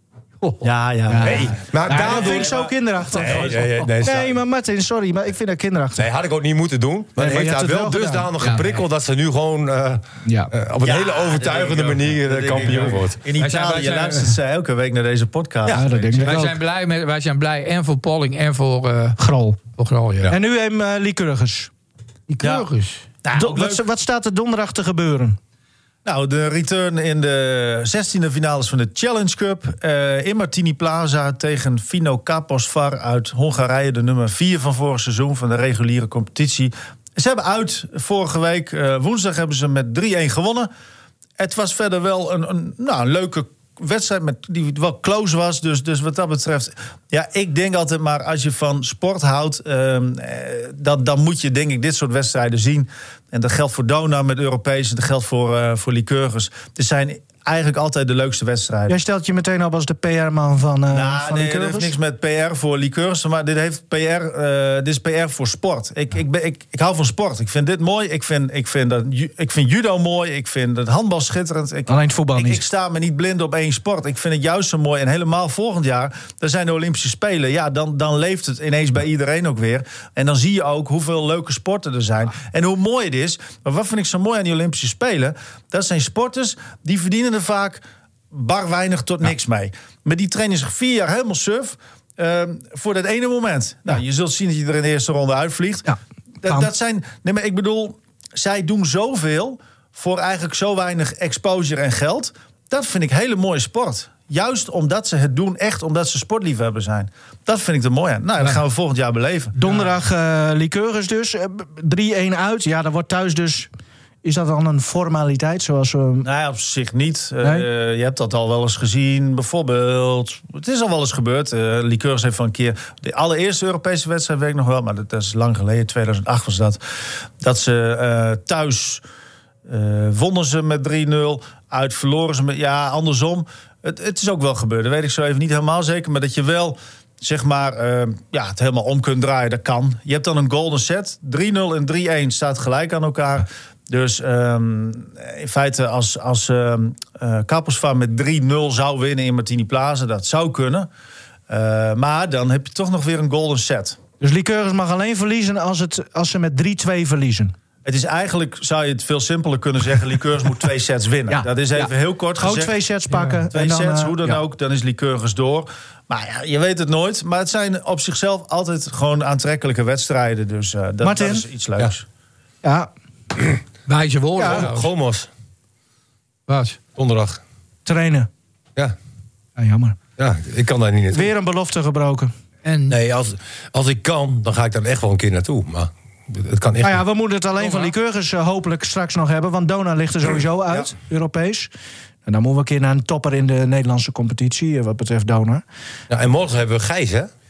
Ja, ja. Nee, maar Nou, dat daardoor... vind ik zo kinderachtig. Nee, nee, nee, nee, sta- Nee, maar Martin, sorry, maar ik vind dat kinderachtig. nee, had ik ook niet moeten doen. Maar maar heeft je haar had het wel wel gedaan. dusdanig Ja. geprikkeld... dat ze nu gewoon eh, Ja. eh, op een Ja, hele overtuigende dat denk ik ook. manier Dat eh, denk ik kampioen ook. wordt. In Wij zijn- wij Italië zijn- luistert zij elke week naar deze podcast. Ja, dat denk ik Wij ook. zijn, blij met, wij zijn blij en voor Polling en voor, eh Grol. voor Grol, ja. En nu hem eh Lycurgus. Die Keurigers. Do- wat, wat staat er donderdag te gebeuren? Nou, de return in de 16e finales van de Challenge Cup. eh, in Martini Plaza tegen Fino Kaposvar uit Hongarije. De nummer 4 van vorig seizoen van de reguliere competitie. Ze hebben uit vorige week, eh, woensdag, hebben ze met 3-1 gewonnen. Het was verder wel een, een, nou, een leuke wedstrijd met, die wel close was. Dus, dus wat dat betreft... Ja, ik denk altijd maar als je van sport houdt... ehm, eh, dat, dan moet je denk ik dit soort wedstrijden zien. En dat geldt voor Dona met Europees. En dat geldt voor, eh voor Lycurgus. Dit zijn eigenlijk altijd de leukste wedstrijden. Jij stelt je meteen op als de PR-man van, eh Nou, van nee, die dat heeft curvers. niks met PR voor liqueurs, maar dit, heeft PR, eh, dit is PR voor sport. Ik, ik, ben, ik, ik hou van sport. Ik vind dit mooi. Ik vind, ik vind, dat, ju- ik vind judo mooi. Ik vind het handbal schitterend. Ik, Alleen het voetbal ik, niet. Ik sta me niet blind op één sport. Ik vind het juist zo mooi. En helemaal volgend jaar, daar zijn de Olympische Spelen. Ja, dan, dan leeft het ineens bij iedereen ook weer. En dan zie je ook hoeveel leuke sporten er zijn. En hoe mooi het is. Maar wat vind ik zo mooi aan die Olympische Spelen? Dat zijn sporters die verdienen er vaak bar weinig tot niks mee. Maar die trainen zich vier jaar helemaal surf. ehm, voor dat ene moment. Nou, je zult zien dat je er in de eerste ronde uitvliegt. Ja. Dat, Bam. dat zijn. Nee, maar ik bedoel, zij doen zoveel voor eigenlijk zo weinig exposure en geld. Dat vind ik hele mooie sport. Juist omdat ze het doen, echt omdat ze sportliefhebber zijn. Dat vind ik er mooi aan. Nou, dat gaan we volgend jaar beleven. Donderdag eh Lycurgus dus. Eh, b- 3-1 uit. Ja, dan wordt thuis dus... Is dat dan een formaliteit zoals... eh, we? Nou ja, op zich niet. Eh, Nee? eh, je hebt dat al wel eens gezien. Bijvoorbeeld, het is al wel eens gebeurd. Eh Liqueurs heeft van een keer... De allereerste Europese wedstrijd weet ik nog wel... maar dat, dat is lang geleden, 2008 was dat. Dat ze eh, thuis eh, wonnen ze met 3-0. Uit verloren ze met... Ja, andersom. Het, het is ook wel gebeurd. Dat weet ik zo even niet helemaal zeker. Maar dat je wel... Zeg maar, eh, ja, het helemaal om kunt draaien, dat kan. Je hebt dan een golden set. 3-0 en 3-1 staat gelijk aan elkaar. Dus ehm, in feite, als, als ehm eh, Kapersvaart met 3-0 zou winnen in Martini Plaza, dat zou kunnen. Eh, maar dan heb je toch nog weer een golden set. Dus Lycurgus mag alleen verliezen als, het, als ze met 3-2 verliezen. Het is eigenlijk, zou je het veel simpeler kunnen zeggen, Liqueurs moet twee sets winnen. Ja, Dat is even ja. heel kort Gewoon gezegd. twee sets pakken. Twee en dan, sets, eh, hoe dan ja. ook, dan is Liqueurs door. Maar ja, je weet het nooit. Maar het zijn op zichzelf altijd gewoon aantrekkelijke wedstrijden. Dus eh, dat, dat Martin? is iets leuks. Ja, Wijze woorden. trouwens. Gomos, Wat? donderdag. trainen. Ja. Ja, jammer. ja, ik kan daar niet naartoe. Weer een belofte gebroken. En Nee, als, als ik kan, dan ga ik daar echt wel een keer naartoe. Maar het kan echt Nou ja, niet. we moeten het alleen van Lycurgus eh, hopelijk straks nog hebben. Want Dona ligt er sowieso uit, Europees. En dan moeten we een keer naar een topper in de Nederlandse competitie, eh, wat betreft Dona. Ja, Nou, en morgen hebben we Gijs, hè?